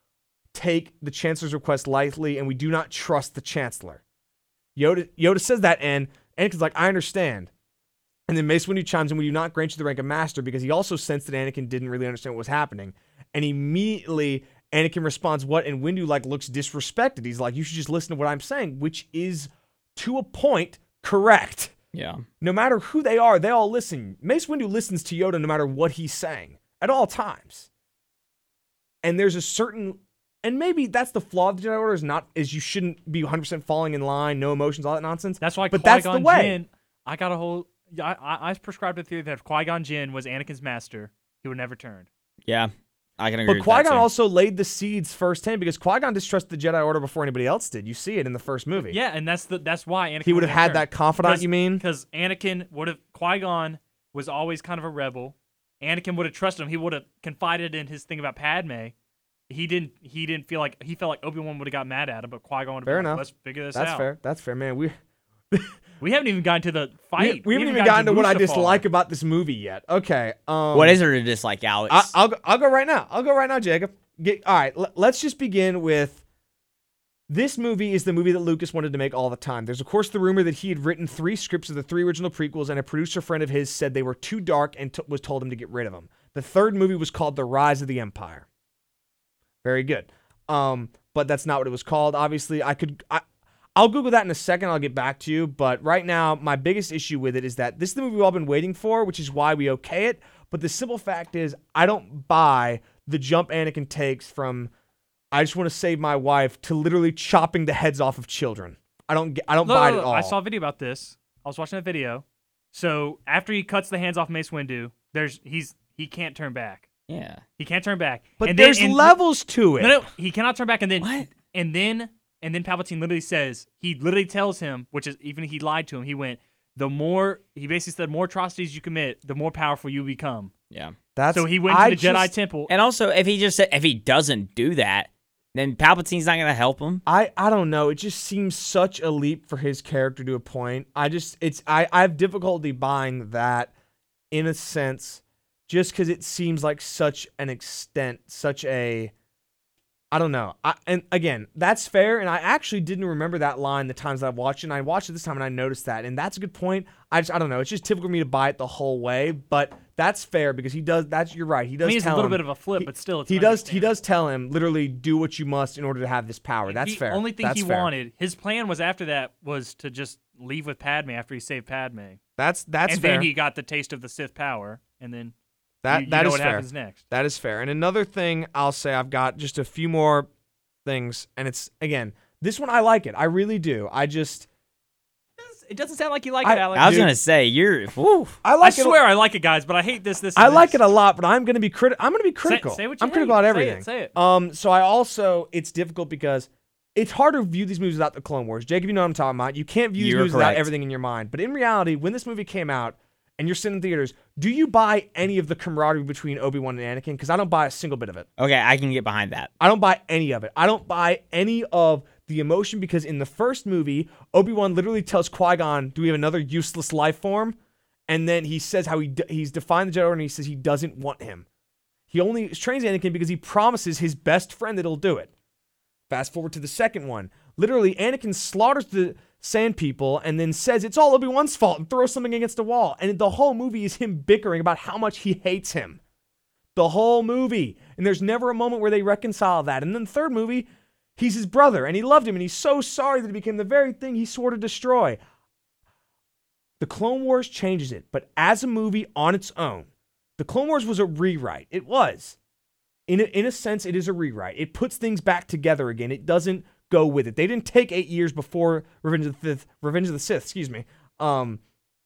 take the Chancellor's request lightly, and we do not trust the Chancellor." Yoda Yoda says that, and Anakin's like, "I understand." And then Mace Windu chimes in, "We do not grant you the rank of Master," because he also sensed that Anakin didn't really understand what was happening, and immediately. Anakin responds, "What?" And Windu like looks disrespected. He's like, "You should just listen to what I'm saying," which is to a point correct. yeah. No matter who they are, they all listen. Mace Windu listens to Yoda no matter what he's saying at all times. And there's a certain, and maybe that's the flaw of the Jedi Order is not is you shouldn't be 100% falling in line, no emotions, all that nonsense. That's why but Qui-Gon that's the way. Jinn. I got a whole. yeah, I, I, I prescribed a theory that if Qui Gon Jinn was Anakin's master, he would never turn. Yeah. I can agree But with Qui that. Gon too. also laid the seeds firsthand because Qui Gon distrusted the Jedi Order before anybody else did. You see it in the first movie. Yeah, and that's the that's why Anakin He would would have had that confidant, you mean? Because Anakin would have Qui Gon was always kind of a rebel. Anakin would have trusted him. He would have confided in his thing about Padme. He didn't. He didn't feel like he felt like Obi Wan would have got mad at him, but Qui Gon would have Fair been enough. like, "Let's figure this That's out." fair. That's fair, man. We We haven't even gotten to the we, fight. we haven't even gotten to what I Mustafar. dislike about this movie yet. Okay. Um, What is there to dislike, Alex? I, I'll go, I'll go right now. I'll go right now, Jacob. Get, all right, l- let's just begin with this movie is the movie that Lucas wanted to make all the time. There's of course the rumor that he had written three scripts of the three original prequels, and a producer friend of his said they were too dark and t- was told him to get rid of them. The third movie was called The Rise of the Empire. Very good. Um, but that's not what it was called. Obviously, I could I I'll Google that in a second, I'll get back to you. But right now, my biggest issue with it is that this is the movie we've all been waiting for, which is why we okay it. But the simple fact is I don't buy the jump Anakin takes from I just want to save my wife to literally chopping the heads off of children. I don't get, I don't No, buy no, it at no, all. I saw a video about this. I was watching a video. So after he cuts the hands off Mace Windu, there's he's he can't turn back. yeah. He can't turn back. but And then- there's and- levels to it. No, no, he cannot turn back. And then What? and then and then Palpatine literally says he literally tells him, which is even he lied to him. He went the more he basically said, more atrocities you commit, the more powerful you become. Yeah. That's So he went to I the Jedi just- Temple. And also, if he just said, if he doesn't do that, then Palpatine's not going to help him. I I don't know. It just seems such a leap for his character to a point. I just it's I I have difficulty buying that in a sense, just because it seems like such an extent, such a I don't know. I and again, that's fair. And I actually didn't remember that line the times that I've watched it. And I watched it this time and I noticed that. And that's a good point. I just I don't know. It's just typical for me to buy it the whole way, but that's fair because he does that's you're right. He does I mean, it's a tell little him- bit of a flip, he- but still, it's he does he does tell him literally do what you must in order to have this power. That's the fair. only thing That's he fair. wanted, his plan was after that was to just leave with Padme after he saved Padme, That's that's and fair. then he got the taste of the Sith power, and then that you, you that know is what fair. happens next. That is fair. And another thing I'll say, I've got just a few more things, and it's again this one I like it. I really do. I just It doesn't sound like you like I- it, Alex. I was dude. going to say, you're, whew, I I like it. swear I like it, guys, but I hate this. This and I like this. it a lot, but I'm gonna be criti- I'm gonna be critical. say what you I'm critical hate. about Say it, everything. say it. Um, so I also it's difficult because it's hard to view these movies without the Clone Wars. Jacob, you know what I'm talking about. You can't view these You're movies without correct. everything in your mind. But in reality, when this movie came out, and you're sitting in theaters, do you buy any of the camaraderie between Obi Wan and Anakin? Because I don't buy a single bit of it. Okay, I can get behind that. I don't buy any of it. I don't buy any of the emotion because in the first movie, Obi Wan literally tells Qui Gon, "Do we have another useless life form?" And then he says how he d- he's defined the Jedi Order, and he says he doesn't want him. He only trains Anakin because he promises his best friend that he'll do it. Fast forward to the second one. Literally, Anakin slaughters the Sand People and then says it's all Obi Wan's fault and throws something against the wall. And the whole movie is him bickering about how much he hates him the whole movie. And there's never a moment where they reconcile that. And then the third movie, he's his brother and he loved him and he's so sorry that it became the very thing he swore to destroy. The Clone Wars changes it, but as a movie on its own, the Clone Wars was a rewrite. It was. In a, in a sense, it is a rewrite. It puts things back together again. It doesn't go with it. They didn't take eight years before Revenge of the Fifth, Revenge of the Sith, excuse me, um,